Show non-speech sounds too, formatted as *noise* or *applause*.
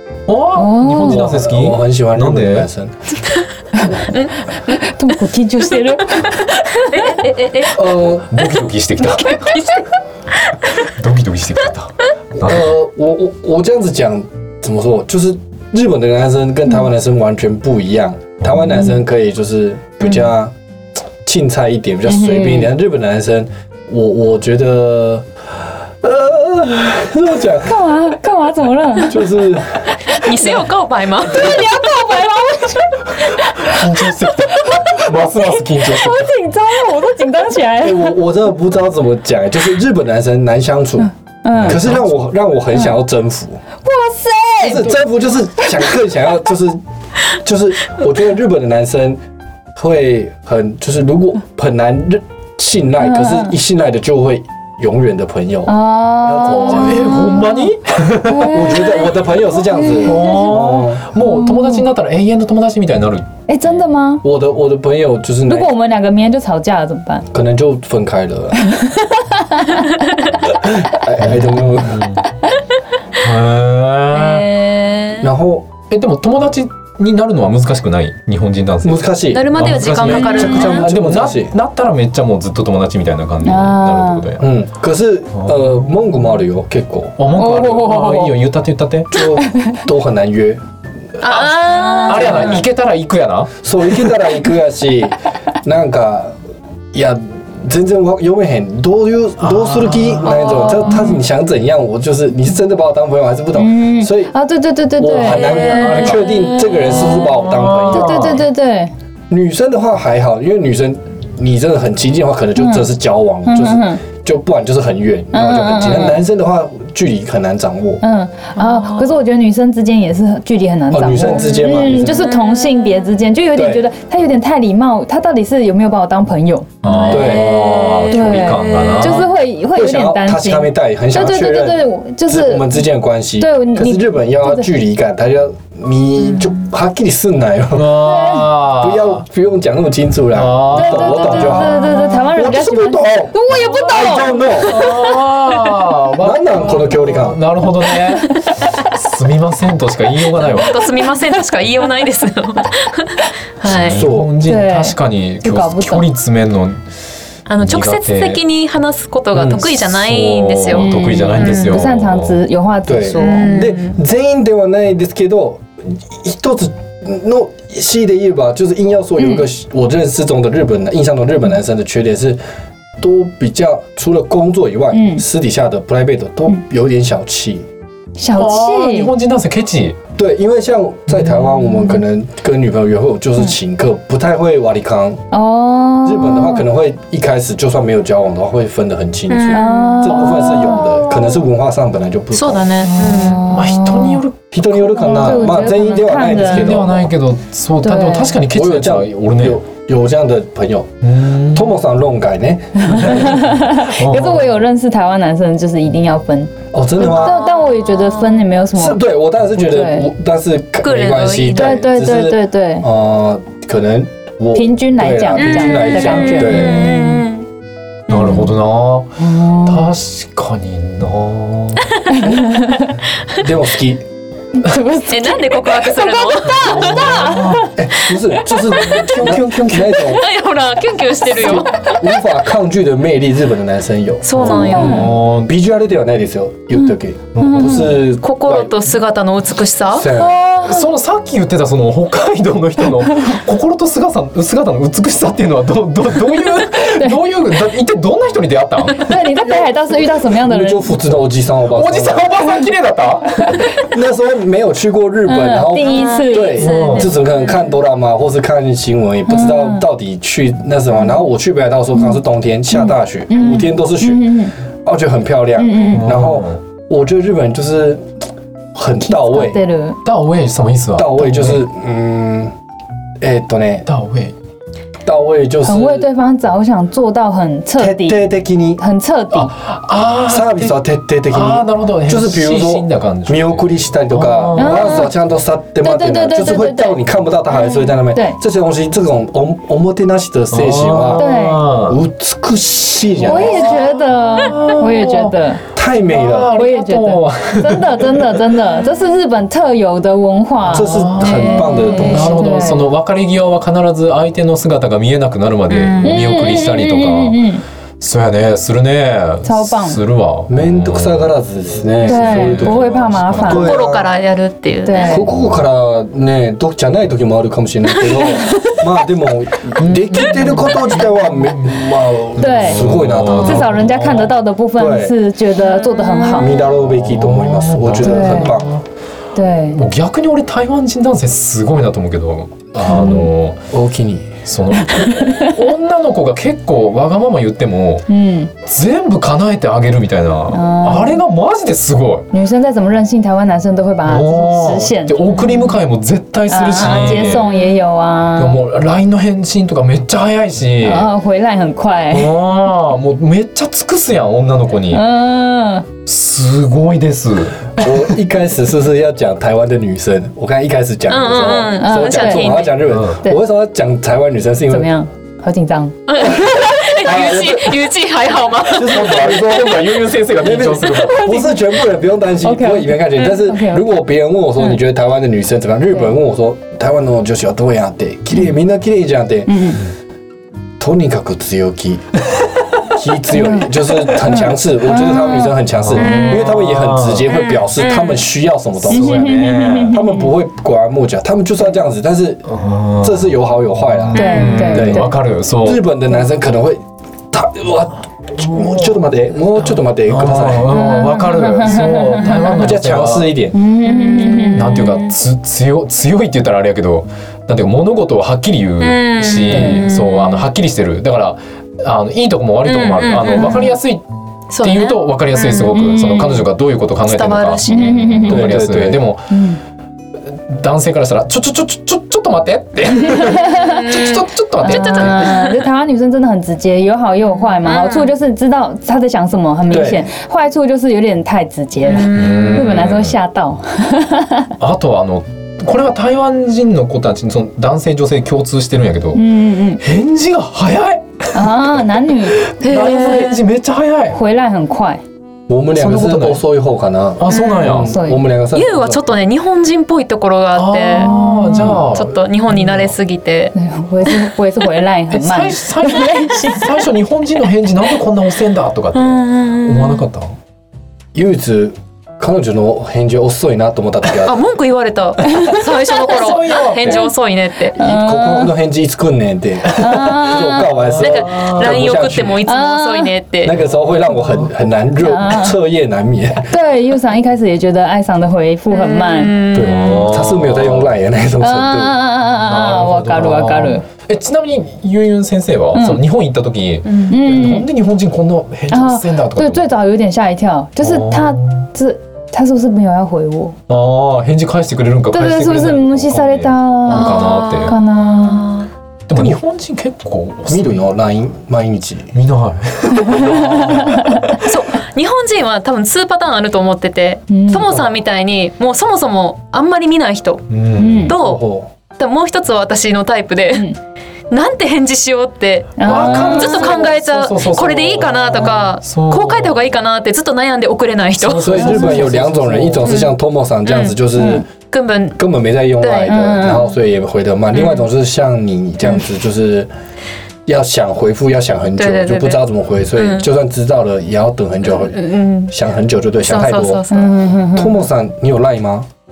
お日本人男性我我好很喜欢日なん本的で男生。痛苦緊張してる。ええええ呃ドキドキしてきたドキドキしてきた呃，我我我这样子讲怎么说？就是日本的男生跟台湾男生完全不一样。台湾男生可以就是比较青菜一点，比较随便一点。日本男生，我我觉得，呃，怎么讲？干嘛？干嘛？怎么了？就是你是有告白吗？緊張してきたますます緊張してきた紧张了，我都紧张起来哎、。我我真的不知道怎么讲，就是日本男生难相处，嗯，可是让我让我很想要征服。哇塞！就是征服，就是想更想要，就是就是，我觉得日本的男生会很，就是如果很难认信赖，嗯可是一信赖的就会永远的朋友。啊，えほんまに嗯我觉得我的朋友是这样子，お哦ーもう友達になったら永遠の友達みたいになる哎，真的吗？我的我的朋友就是那如果我们两个明天就吵架了怎么办？可能就分 *laughs* 开了。 *laughs* 哎哎，等等，へーえー然后えでも友達になるのは難しくない日本人男性難しいな。るまでは時間かかあ難るしいねあでもな難しいなったらめっちゃもうずっと友達みたいな感じになるってことや嗯，可是呃，蒙古猫旅游結構あ文句おあるーあいいよ言ったって言ったって就都很难约。ああれやな行けたら行くやなそう行けたら行くやしなんかいや全然わ読めへんどういうどうする気なん啊ぞ他他你想怎样我就是你是真的把我当朋友还是不懂嗯所以啊，对对对对我对，很难确定这个人是不是把我当朋友对对对对女生的话还好因为女生你真的很亲近的话可能就真的是交往嗯就是嗯嗯就不然就是很远然后就很近嗯嗯嗯但男生的话距离很难掌握嗯啊，可是我觉得女生之间也是距离很难掌哦握，女生之间嘛嗯，女生就之是同性别之间，就有点觉对得他有点太礼貌，他到底是有没有把我当朋友？あー对距離感がな就是会会有嗯会想点要担他心下。面带很想对对要确对对对，认我就是我们之间的关系。对你可是日本要距离感，他就要你就はっきりすんなよ，嗯あー不要不用讲那么清楚啦。あ对ー对我对懂对就好对对对，台湾人我比较喜就是不欢懂。哎我也不 I 懂 don't。know。あー *laughs* なんなんこの距離感。なるほどね。すみませんとしか言いようがないわ。本当すみませんとしか言いようないですよ。はい。日そう本人で確かに距部下部下距離詰めるのあの直接的に話すことが得意じゃないんですよ。そう得意じゃないんですよ。嗯不擅长直有话直对说。嗯で全員ではないですけど、一つの C で言えば就是硬要说有一个我认识中的日本男印象中日本男生的缺点是。都比较除了工作以外，嗯私底下的 private 都有点小气。小哦あー日气，本人男性ケチ。对，因为像在台湾，我们可能跟女朋友约会就是请客，不太会瓦里康。哦，日本的话，可能会一开始就算没有交往的话，会分得很清楚。嗯哦这部分是有的，可能是文化上本来就不そう同。だね。哦まあ人による人によるかな对，我，ま觉あ得可全員で能はな看いですけではど、ないけど、そうだ对でも確かにケチ我な有やつ这は样俺ね。有有这样的朋友，うーんトモさん論外ね。可是我有认识台湾男生，就是一定要分，哦，真的吗？但但我也觉得分也没有什是么，对我当然是觉得对我，但是个人没关系，而已对对只对是对对，呃，可能我平均来讲对这啦平均样来的讲感，觉。对。嗯なるほど哦な。確かにな。 *laughs* でも好き。是 *laughs* 不是？え、なんで告白するの？不是，就是 Q Q Q 那种はい、 *laughs* ほら、キュンキュンしてるよ。无法抗拒的魅力，日本的男生有。そうなんあよ。ービジュアルではないですよ。言っとけ。嗯不是心と姿の美しさ。せんそのさっき言ってたその北海道の人の心と姿の姿の美しさっていうのはどどどういうどういうだ一体どんな人に出会ったん？对，你在北海道是遇到什么样的你人？就普通的おじさんおばさん。おじさんおばさん綺麗だった？那时候你没有去过日本，然后第一次对嗯，就只可能看哆啦 A 或是看新闻，也不知道到底去那什么。然后我去北海道的时候，刚好是冬天，下大雪，五天都是雪，嗯嗯然后觉得很漂亮。嗯然后我觉得日本就是很到位嗯，， *laughs* 对了，到位什么意思啊？到位就是嗯，哎，懂嘞，到位。到位就是很为对方着想，做到很彻底，徹底的に很彻底。あサービスは徹底的あーなにるほど。就是比如细说心的感觉見送りしたりとか，哦然后ちゃんと去って待って对对对呢，对就是会到你看不到，他还是会在那边。对这些东西，这种おおもてなし的精神は对哦美しいじゃ我ない也觉得，我也觉得，太美啊了，我也觉得ありがとう真的，真的，真的，这是日本特有的文化。这是很棒的东对な西る。ほはど。いその別れ際は必ず相手の姿が見えなくなるまでうん見送りしたりとか。嗯嗯嗯嗯そうやね。するね。超棒するわ。めんどくさがらずですね。そういう对，時不会怕麻烦。对心からやるっていう。对，ここからね、どじゃない時もあるかもしれないけど、まあでもできてること自体はめま对あすごいなと。至少人家看得到的部分对是觉得做得很好。見習うべきと思います。我觉得很棒。对，もう逆に俺台湾人男性すごいなと思うけど、あの、大きに。その女の子が結構わがまま言っても嗯，全部叶えてあげるみたいな、ーあれがマジですごい。女生再怎么任性，台湾男生都会把它实おー现で。送り迎えも絶対するし、啊接送也有で啊，ももう LINE の返信とかめっちゃ早いし、然あ后回来很快。あもうめっちゃ尽くすやん女の子に、嗯，すごいです。我一开始是不是要讲台湾的女生？我刚才一开始讲的时嗯嗯嗯候，是我讲对中文，我要讲日本嗯。对我为什么要讲台湾女生？是因怎么为样？好紧张。 *laughs* 哎余季余季还好吗？就是我本来说今回悠悠先生が緊 *laughs* 張する。不是全部人，不用担心，不 OK，OK 会以偏概全。但是 OK，OK 如果别人问我说你觉得台湾的女生怎么样，日本人问我说台湾の女子はどうやって綺麗みんな綺麗じゃんって，嗯とにかく強気。気強い就是很强势，我觉得台湾女生很强势，嗯因为他们也很直接，会表示嗯他们需要什么东そう西や，ね。他们不会拐弯抹角，他们就是要这样子。但是这是有好有坏啦。对对うん对わ。かる。そう。日本的男生可能会，他哇，我ちょっと待って、もうちょっと待ってください。ああわかる。そう。台湾の比女较性は强势一点，嗯なんていうかつ強強いって言ったらあれやけどなんていうか物事をはっきり言うし、うんそうあのはっきりしてるだからあのいいとこも悪いとこもある、うんうんうんあの分かりやすいってそう言ねうと分かりやすいすごく、うんその彼女がどういうことを考えてるの伝わかるし分ね。嗯かりやすい、うんでも嗯男性からしたら「ちょちょちょちょちょちょっと待って」 *laughs* ってちょちょちょっと待って」啊，就台湾女生真的很直接，有好也有坏嘛。好处就是知道她在想什么，很明显；坏处就是有点太直接了，日本男生会吓到。あとはあのこれは台湾人の子たちにその男性女性共通してるんやけど、嗯嗯返事が早い嗯啊，男女 LINE の返事めっちゃ早い回来很快。我们两个是遅い方かな。あそうなんや、うん遅い我们两个是。ユウはちょっとね日本人っぽいところがあってあーじゃあちょっと日本に慣れすぎて对，我也是，我也是回来え很慢 *laughs* 最。最初最初日本人の返事なんでこんな遅いんだとかって思わなかった唯一彼女の返事遅いなと思った時あは、文句言 *laughs* わの最初の頃遅いよ返事遅いねってここの返事いつ来んね *laughs* んって。 *laughs* 就我告白的时なん候か LINE 送ってもいつも遅いねっ那て个时候会让我很很难 *laughs* 入彻夜难眠。对，右上一开始也觉得爱上的回复很慢。嗯对，他是没有在用 line 的那种啊程啊度。啊啊啊啊！嗯わかるわかる。えちなみにユンユン先生は、その日本行った時、な嗯ん。で日本人こんな返事遅いんだとか对，って最早有点吓一跳，就是他这他是不是没有要回我？ああ返事返してくれるんか对返对，して是く不れない是の無か視されたなんかなってかな？でも日本人結構遅い見るの line 毎日。見ないそう日本人は多分2パターンあると思っててうんともさんみたいにもうそもそもあんまり見ない人うんと哦，でももう一つは私のタイプでなんて返事しようって啊わかるずっと考えちゃうそうそうそうそうこれでいいかなとかそうこう書いた方がいいかなってずっと悩んで送れない人所以日本有两种人，一种是像 Tomo 桑这样子，就是 *laughs* 根本根本没在用嗯 line 对的，嗯嗯然后所以也回得嗯慢；另外一种是像你这样子，就是。要想回复要想很久对对，对就不知道怎么回，所以嗯就算知道了，也要等很久，うん想很久就对，そう想太そうそ多う。そう托莫さん，你有 Line *laughs* 吗？